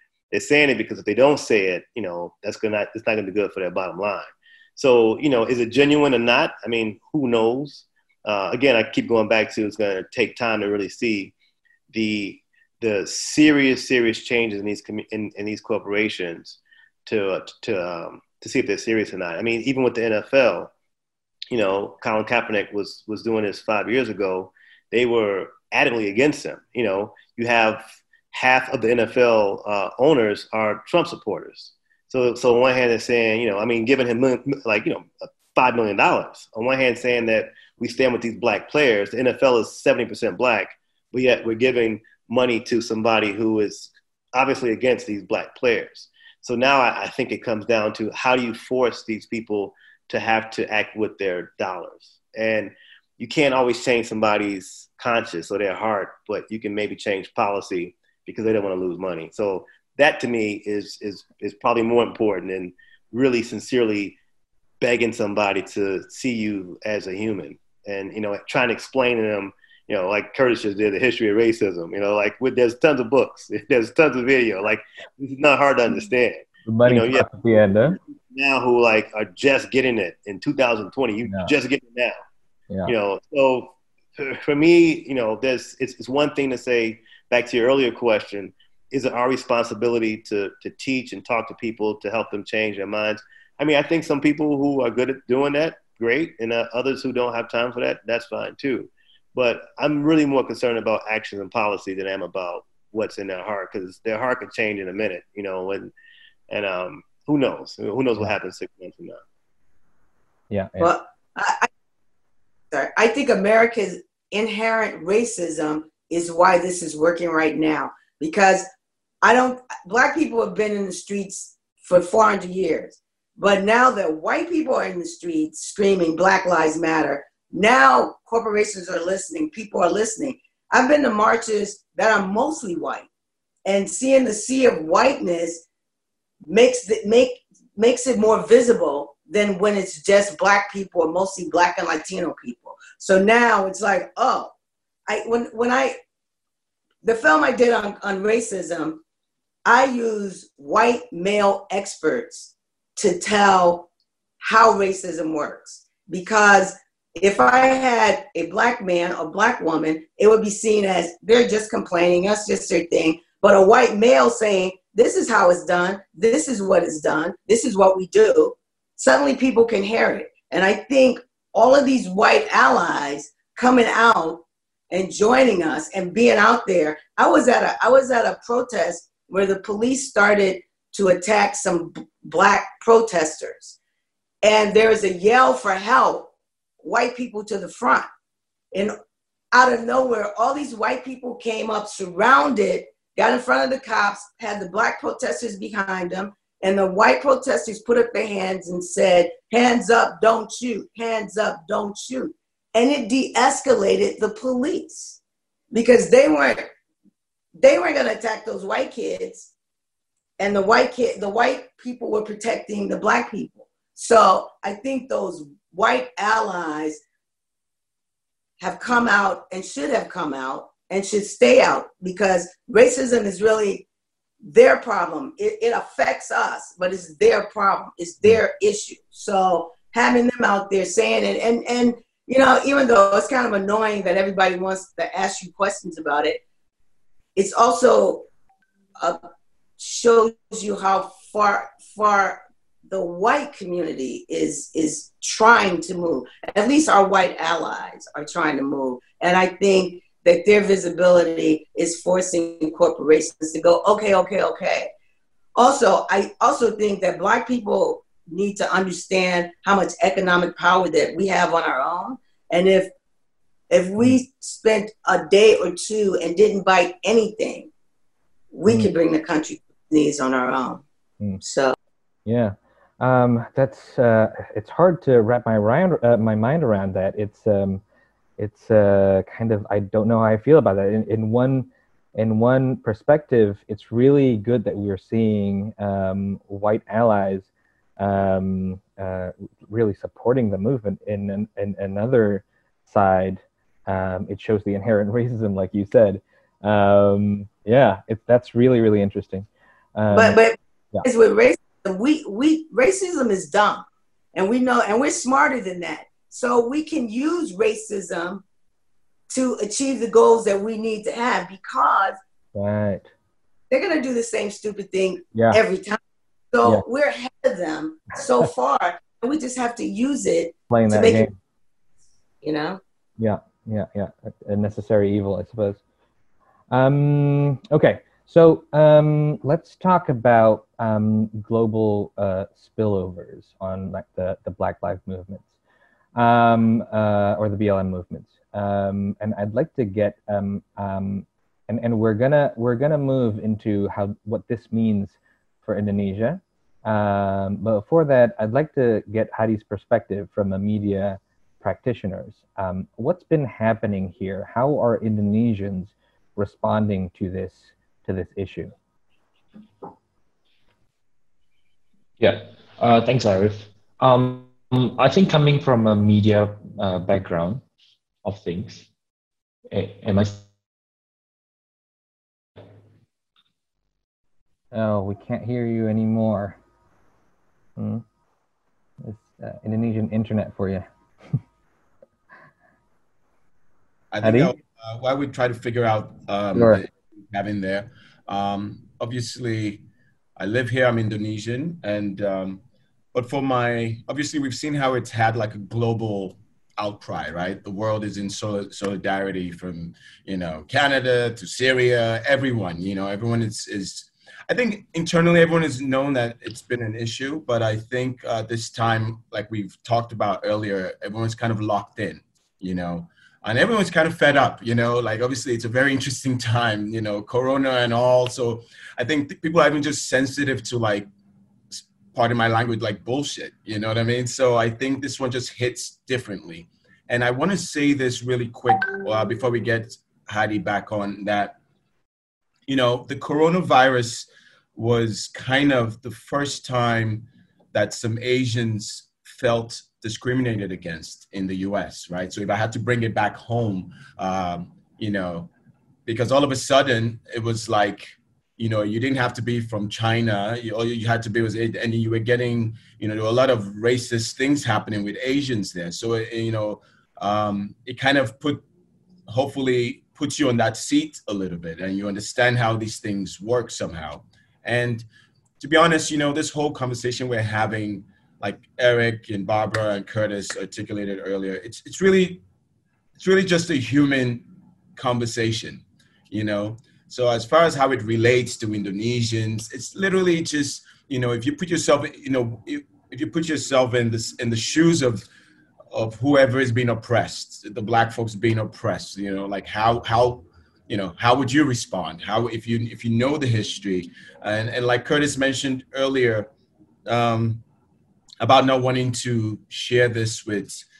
They're saying it because if they don't say it, you know, that's gonna it's not gonna be good for their bottom line. So, you know, is it genuine or not? I mean, who knows? Uh, again, I keep going back to it's gonna take time to really see the the serious, serious changes in these in, in these corporations to to um, to see if they're serious or not. I mean, even with the NFL, you know, Colin Kaepernick was was doing this five years ago they were adamantly against him. You know, you have half of the NFL uh, owners are Trump supporters. So, so on one hand, they're saying, you know, I mean, giving him like, you know, five million dollars. On one hand, saying that we stand with these black players. The NFL is seventy percent black, but yet we're giving money to somebody who is obviously against these black players. So now I, I think it comes down to how do you force these people to have to act with their dollars and you can't always change somebody's conscience or their heart, but you can maybe change policy because they don't want to lose money. So that to me is is is probably more important than really sincerely begging somebody to see you as a human and you know trying to explain to them you know like curtis just did the history of racism you know like with, there's tons of books there's tons of video like it's not hard to understand you know, yeah, the end, huh? now who like are just getting it in 2020 you no. just getting it now yeah. You know, so for me, you know, there's it's, it's one thing to say back to your earlier question, is it our responsibility to to teach and talk to people to help them change their minds? I mean, I think some people who are good at doing that, great, and uh, others who don't have time for that, that's fine too. But I'm really more concerned about actions and policy than I am about what's in their heart because their heart could change in a minute, you know, and and um, who knows? Who knows what happens six months from now? Yeah. yeah. Well, I, sorry, I think America's inherent racism is why this is working right now. Because I don't, black people have been in the streets for 400 years. But now that white people are in the streets screaming Black Lives Matter, now corporations are listening, people are listening. I've been to marches that are mostly white, and seeing the sea of whiteness makes it make makes it more visible than when it's just black people or mostly black and Latino people. So now it's like, oh, I when when I the film I did on, on racism, I use white male experts to tell how racism works. Because if I had a black man or black woman, it would be seen as they're just complaining, that's just their thing. But a white male saying, this is how it's done, this is what is done, this is what we do, suddenly people can hear it. And I think all of these white allies coming out and joining us and being out there. I was at a I was at a protest where the police started to attack some b- black protesters. And there was a yell for help, white people to the front. And out of nowhere, all these white people came up, surrounded, got in front of the cops, had the black protesters behind them, and the white protesters put up their hands and said, Hands up, don't shoot, hands up, don't shoot. And it de escalated the police because they weren't they weren't going to attack those white kids and the white kid the white people were protecting the black people so i think those white allies have come out and should have come out and should stay out because racism is really their problem. It, it affects us but it's their problem. It's their issue. So having them out there saying it and and you know even though it's kind of annoying that everybody wants to ask you questions about it it's also uh, shows you how far far the white community is is trying to move. At least our white allies are trying to move, and I think that their visibility is forcing corporations to go, okay, okay, okay. Also, I also think that black people need to understand how much economic power that we have on our own, and if if we spent a day or two and didn't buy anything, we mm. could bring the country knees on our own. Mm. So, yeah, um, that's uh, it's hard to wrap my uh, my mind around that. It's um, it's uh, kind of I don't know how I feel about that. In, in one in one perspective, it's really good that we're seeing um, white allies um, uh, really supporting the movement. In, in, in another side, um, it shows the inherent racism, like you said. Um, yeah, it, that's really really interesting. Um, but but yeah. with racism, we we racism is dumb, and we know, and we're smarter than that. So we can use racism to achieve the goals that we need to have because right. they're gonna do the same stupid thing yeah. every time. So yeah. we're ahead of them so far, and we just have to use it playing that game. It, you know. Yeah yeah, yeah. A necessary evil, I suppose. Um, okay, so um, let's talk about um, global uh, spillovers on like the, the Black Lives movements um, uh, or the BLM movements. Um, and I'd like to get um, um, and, and we're gonna we're gonna move into how what this means for Indonesia. Um, but before that, I'd like to get Hadi's perspective from a media practitioners. Um, what's been happening here? How are Indonesians responding to this to this issue? Yeah, uh, thanks, Arif. Um, I think coming from a media uh, background of things, am I? Oh, we can't hear you anymore. Hmm. It's uh, Indonesian internet for you. I think uh, why we try to figure out um, sure. having there. Um, obviously, I live here. I'm Indonesian, and um, but for my obviously we've seen how it's had like a global outcry, right? The world is in solidarity from you know Canada to Syria, everyone. You know, everyone is is. I think internally everyone has known that it's been an issue, but I think uh, this time, like we've talked about earlier, everyone's kind of locked in. You know, and everyone's kind of fed up you know like obviously it's a very interesting time you know corona and all. So i think people are even just sensitive to like part of my language like bullshit you know what i mean? So i think this one just hits differently. And i want to say this really quick uh, before we get Hadi back on that. You know the coronavirus was kind of the first time that some asians felt discriminated against in the US, right? So if I had to bring it back home, um, you know, because all of a sudden it was like, you know, you didn't have to be from China. You, all you had to be was, and you were getting, you know, there were a lot of racist things happening with Asians there. So, you know, um, it kind of put, hopefully, puts you on that seat a little bit, and you understand how these things work somehow. And to be honest, you know, this whole conversation we're having like Eric and Barbara and Curtis articulated earlier, it's it's really it's really just a human conversation, you know. So as far as how it relates to Indonesians, it's literally just you know if you put yourself you know if, if you put yourself in this in the shoes of of whoever is being oppressed, the black folks being oppressed, you know, like how how you know how would you respond? How if you if you know the history and and like Curtis mentioned earlier um, about not wanting to share this with